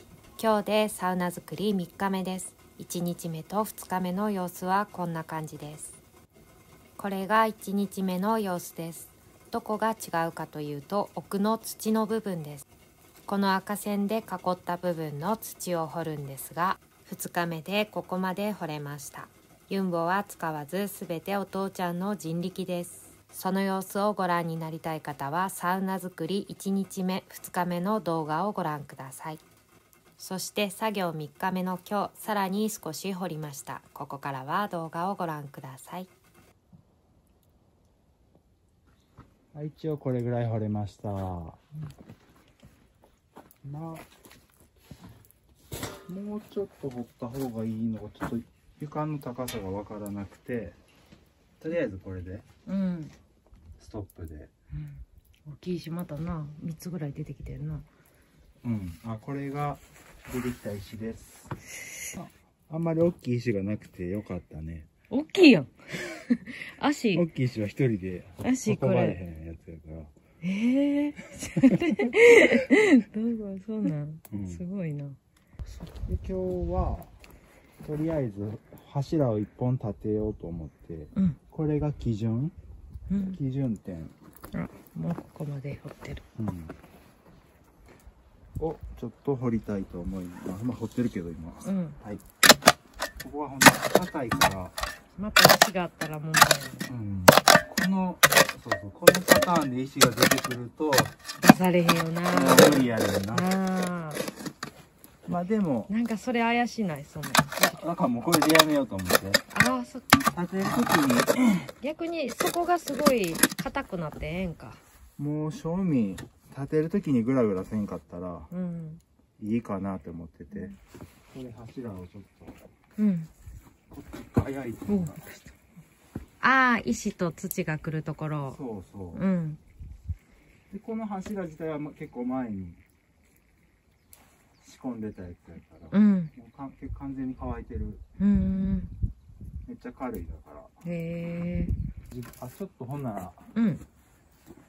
今日でサウナ作り3日目です。1日目と2日目の様子はこんな感じです。これが1日目の様子です。どこが違うかというと奥の土の部分です。この赤線で囲った部分の土を掘るんですが2日目でここまで掘れました。ユンボは使わず全てお父ちゃんの人力です。その様子をご覧になりたい方はサウナ作り1日目2日目の動画をご覧ください。そして作業3日目の今日さらに少し掘りました。ここからは動画をご覧ください。はい一応これぐらい掘れました、まあもうちょっと掘った方がいいのがちょっと床の高さが分からなくてとりあえずこれで。うん、ストップで。大きいしまたな。3つぐらい出てきてるな。うん。あこれが出てきた石です。ああんまり大きい石がなくてよかったね。大きいやん 足。大きい石は一人で足これへんやつやから。ええー、どうぞそうなん、うん。すごいな。で今日はとりあえず柱を一本立てようと思ってうん。これが基準うん基準点、あもうここまで掘ってる。うん、をちょっと掘りたいと思います。まあ掘ってるけど今、うん。はい。ここはほんと硬いから、また石があったら問題うん、このそうそうこのパターンで石が出てくると出されへんよな。無理やねんな。あ。まあでもーなんかそれ怪しないそのだからもうこれでやめようと思って。ああそ立てる時に逆にそこがすごい硬くなってええんか。もう正味立てる時にグラグラせんかったらうん。いいかなって思ってて。これ柱をちょっうん。と早いああ石と土が来るところ。そうそう、うん。でこの柱自体はま結構前に仕込んでたやつやから、うんもうか結構完全に乾いてる。うんめっちゃ軽いだから。へえじあちょっとほんなら。うん。